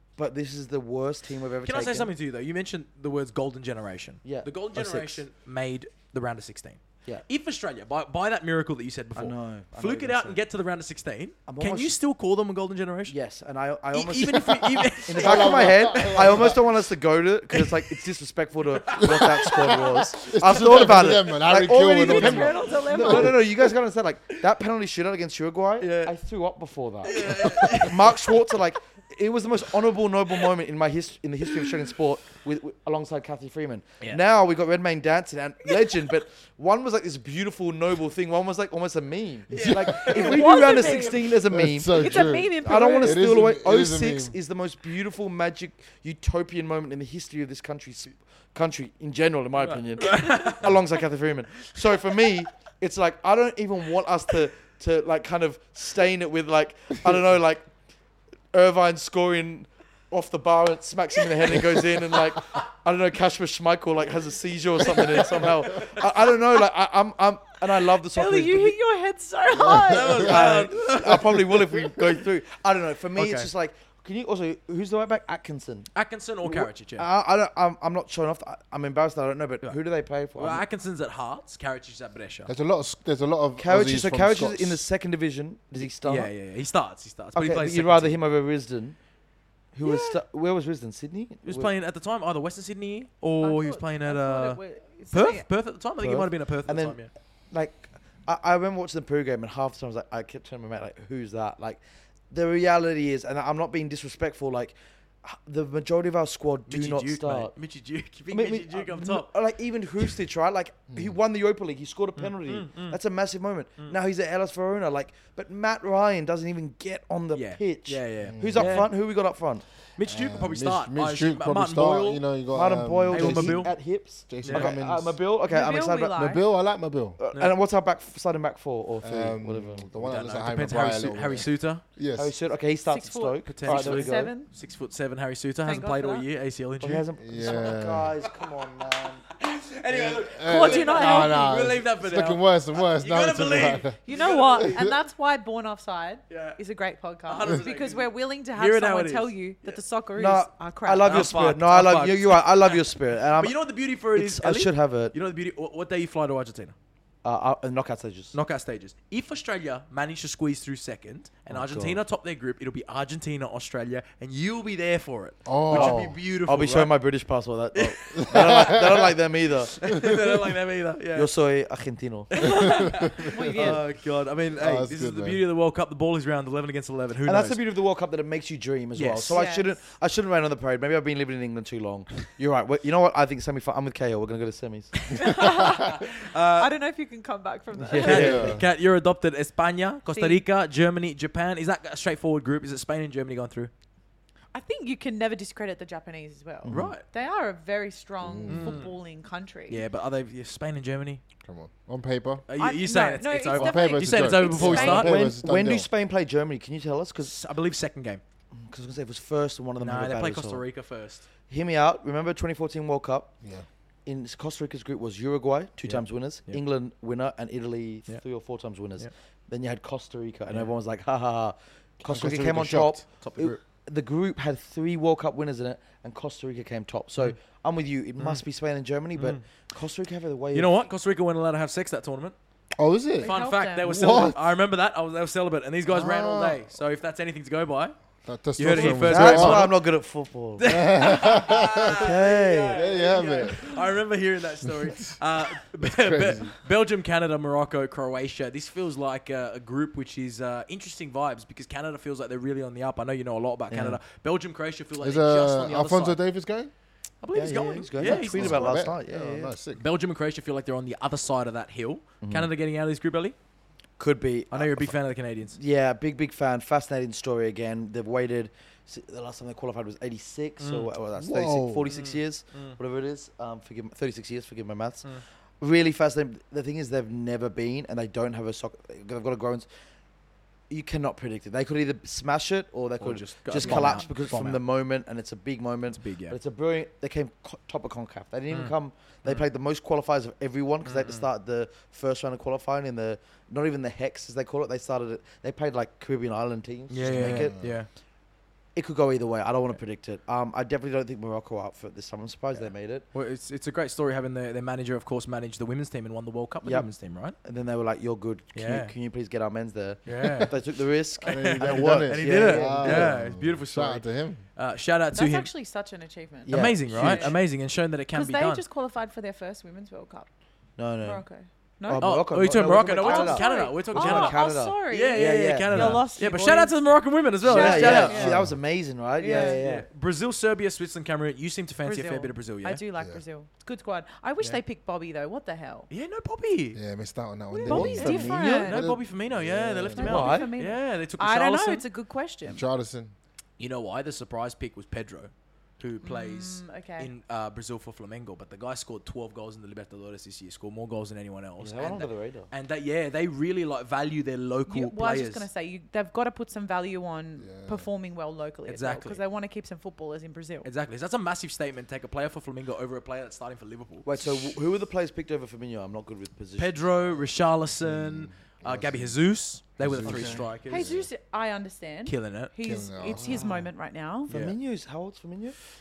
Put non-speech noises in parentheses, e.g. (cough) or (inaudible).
But this is the worst team we've ever. Can I taken. say something to you though? You mentioned the words golden generation. Yeah. The golden Or six. generation made the round of 16. Yeah. If Australia, by, by that miracle that you said before, know, I know fluke it you're out saying. and get to the round of 16, I'm can almost- you still call them a golden generation? Yes, and I. I E- almost (laughs) even if we, even, in the (laughs) back of my head, I almost don't want us to go to it because it's like it's disrespectful to what that squad was. I've disrespectful thought about to it. them, man. Harry Like, Kewell already and all the them. penalty- No, no, no. You guys gotta understand, like that penalty shootout against Uruguay, I threw up before that. (laughs) Mark Schwarzer, like it was the most honourable, noble moment in my hist- in the history of Australian sport, with, with- alongside Kathy Freeman. Now we got Redmayne dancing and legend, but one was like this beautiful, noble thing. One was like almost a meme. Like if we do was a round of meme. sixteen as a meme, so It's a true. meme in I don't want to Peru. It is steal a- away. it is a 06 meme. is the most beautiful, magic, utopian moment in the history of this country's country in general, in my opinion, (laughs) alongside Kathy Freeman. So for me, it's like I don't even want us to to like kind of stain it with like I don't know, like Irvine scoring. off the bar and smacks him in the head and goes in and like I don't know, Kasper Schmeichel like has a seizure or something and somehow I, I don't know. Like I, I'm I'm and I love the soccer. Ellie, you hit your head so (laughs) hard. I, I probably will if we go through. I don't know. For me, Okay. it's just like can you also who's the right back? Atkinson. Atkinson or Karacic, yeah. I, I don't. I'm, I'm not showing off. I, I'm embarrassed. That I don't know. But who do they play for? well, I'm- Atkinson's at Hearts, Karacic's at Brescia. There's a lot of there's a lot of Carriage Aussies is so from Carriage Scots. is in the second division. Does he start? Yeah, yeah, yeah. He starts, he starts. Uh-huh. Okay, he but plays you'd second rather team. him over Risden, who was sta- where was Risden? Sydney. He was Where- playing at the time either Western Sydney or he was playing at uh, Perth. Perth. Perth at the time. I think he Perth. might have been at Perth at And the then- time. Yeah. Like, I, I remember watching the Peru game, and half the time I was like, I kept telling my mate, like, who's that? Like, the reality is, and I'm not being disrespectful. Like, h- the majority of our squad do Mitchy not Duke, mate. start. uh, Mitchy Duke. You think I mean, Mitchy I- Duke on no, top. Mm, Like even Hustich, right? Like he Mm. won the Europa League. He scored a penalty. That's a massive moment. Now he's at Ellis Verona. Like, but Matt Ryan doesn't even get on the Yeah. pitch. Yeah, yeah. Who's Yeah. up front? Who we got up front? Mitch Duke will probably Mitch- start. Mitch I Duke assume, uh, probably Martin start. Boyle. You know, you got Martin um, Boyle, Aywan Jason Mabil. at hips. Jason Okay, Cummins. uh, Mabil. Okay, I'm Mabil excited we about. like. Mabil, I like Mabil. Uh, And what's our back f- starting back four or three, Um, whatever? the one that Don't know. looks like Harry Depends Harry, Maguire. a Su- little Harry bit. Suter. Yes. Uh, Harry Suter. Okay, he starts Six at foot, Stoke. potentially Alright, there we go. Seven. Six foot seven Harry Suter. Thank Hasn't God played for all that. year. ACL But he injury. hasn't. Oh, Yeah. Guys, come on, man. Anyway, look. Claude, you're not Nah, helping. nah, We'll leave that for it's now. Looking worse and (laughs) worse. You now gotta we're talking about believe. that. You know (laughs) what? And that's why Born Offside Yeah. is a great podcast 100% because agree. we're willing to Hear have it how someone it tell is. you that the Socceroos No, are crap. I love I'm your spirit. fucked. No, I I'm love you. fucked. You are. I love your spirit. And I'm, But you know what the beauty for it It's- is? I Ellie? should have it. You know the beauty. What what day you fly to Argentina? uh, uh, knockout stages. Knockout stages. If Australia manage to squeeze through second and Argentina top their group, it'll be Argentina, Australia, and you'll be there for it. Which Oh. would be beautiful. I'll be showing my British passport. (laughs) That oh. they, don't like, they don't like them either. my. (laughs) they don't like them either. Yeah. Yo soy argentino. and Muy bien. Oh god! I mean, hey, that's this is good, the man. beauty of the World Cup. The ball is round, eleven against eleven. Who knows? that's the beauty of the World Cup that it makes you dream as well. Yes. So I Yes. shouldn't, I shouldn't rain on the parade. Maybe I've been living in England too long. You're right. Well, you know what? I think semi. I'm with KO. We're gonna go to semis. I don't know if you can come back from that. Kat, Yeah. Kat, you're adopted España, Costa Sí. Rica, Germany, Japan. Is that a straightforward group? Is it Spain and Germany going through? I think you can never discredit the Japanese as well. Right. They are a very strong Mm. footballing country. Yeah, but are they yeah, Spain and Germany? (laughs) Come on. On paper. Are you, I- you saying no, it's, it's no, it's over? definitely- On You paper, it's saying a it's joke. over before we Spain. start? Paper when is a done when do deal. Spain play Germany? Can you tell us? Because I believe second game. I was gonna say it was first and one of them. No, had a they bad play result. Costa Rica first. Hear me out. Remember 2014 World Cup. Yeah. in Costa Rica's group was Uruguay, two Yeah. times winners, Yeah. England winner, and Italy Yeah. three or four times winners. Yeah. Then you had Costa Rica, and Yeah. everyone was like, ha ha. ha. Costa Costa Rica Rica came on top. shocked. Top the It- group. the group had three World Cup winners in it, and Costa Rica came top. So Mm. I'm with you. It must be Spain and Germany, but Costa Rica have the way. You know what? Costa Rica weren't allowed to have sex that tournament. Oh, is it? Fun helped fact: them. they were What? celibate. I remember that. I was, they were celibate, and these guys ran all Ah. day. So if that's anything to go by, That You heard it here first, testosterone was going That's Right. why up. I'm not good at (laughs) football. (laughs) okay. There you have it. I remember hearing that story. Uh, (laughs) Be- Be- Belgium, Canada, Morocco, Croatia. This feels like a, a group which is uh, interesting vibes because Canada feels like they're really on the up. I know you know a lot about Canada. Belgium, Croatia feel like Is they're just uh, on the Alfonso other side. Davis I going? believe Yeah, he's yeah, going. he's going. Yeah, I he's tweeted on. about I last bet. Oh, night. Yeah, yeah. (laughs) nice, sick. Belgium and Croatia feel like they're on the other side of that hill. Canada getting out of this group, Ellie? Could be. I know you're a big fan of the Canadians. Yeah, big big fan. Fascinating story again. They've waited. s- The last time they qualified was '86, Mm. or what, what that's 36, Whoa. 46 years, whatever it is. Um, forgive thirty-six years. Forgive my maths. Mm. Really fascinating. The thing is, they've never been, and they don't have a soccer. They've got a grown. s- You cannot predict it. They could either smash it, or they Or could just just, go- bomb collapse out, because bomb from out. the moment, and it's a big moment. It's big, yeah. Mm. But it's a brilliant. They came co- top of Concacaf. They didn't even come. They played the most qualifiers of everyone because they had to start the first round of qualifying in the not even the hex as they call it. They started it. They played like Caribbean island teams. Yeah, just to yeah, make yeah. it. It could go either way. I don't want to predict it. Um, I definitely don't think Morocco are up for it this time. I'm surprised they made it. Well, it's, it's a great story having their, their manager, of course, manage the women's team and won the World Cup with Yep. the women's team, right? And then they were like, "You're good. Can, Yeah. you, can you please get our men's there?" Yeah. (laughs) they took the risk. (laughs) And he, it done worked. it. (laughs) And he did it. Wow. Yeah, it's a beautiful Shout out to story. him. Uh, shout out to That's him. actually such an achievement. Yeah. Amazing, right? huge. Amazing, and showing that it can Because be they done. just qualified for their first Women's World Cup, No, no. Morocco. No? Oh, Oh, Morocco. oh, you're talking No, Morocco. No, talking we're about talking Canada. Canada. We're talking oh, talking Canada. about Canada. Oh, sorry. Yeah, yeah, yeah, Yeah, yeah. Canada. You're lost, yeah, you but shout out boys. to the Moroccan women as well. Shout Yeah, Shout, yeah. out. See, that was amazing, right? Yeah, yeah, yeah. Brazil, Serbia, Switzerland, Cameroon. You seem to fancy a fair bit of Brazil, yeah? I do like Yeah. Brazil. It's a good squad. I wish they picked Bobby though. What the hell? Yeah, no Bobby. Yeah, missed out on that one. didn't Bobby's he? Firmino? different. No Bobby Firmino. Yeah, they left No him out. Why? Bobby Firmino. Yeah, they took I don't know. Richarlison. It's a good question. Richarlison. You know why? The surprise pick was Pedro. who plays Mm, okay. in uh, Brazil for Flamengo. But the guy scored 12 goals in the Libertadores this year, scored more goals than anyone else. they're and under that- the radar. and that, yeah, they really like value their local You- well, I was players. just going to say, you, they've got to put some value on performing well locally Exactly. because they want to keep some footballers in Brazil. Exactly. So that's a massive statement. Take a player for Flamengo over a player that's starting for Liverpool. Wait, so wh- who were the players picked over Firmino? I'm not good with position. Pedro, Richarlison, uh, Gabby Jesus. They were the three Okay. strikers. Jesus, I understand. Killing it. He's, Killing it. it's his moment right now. Yeah. Firmino's how old's Firmino?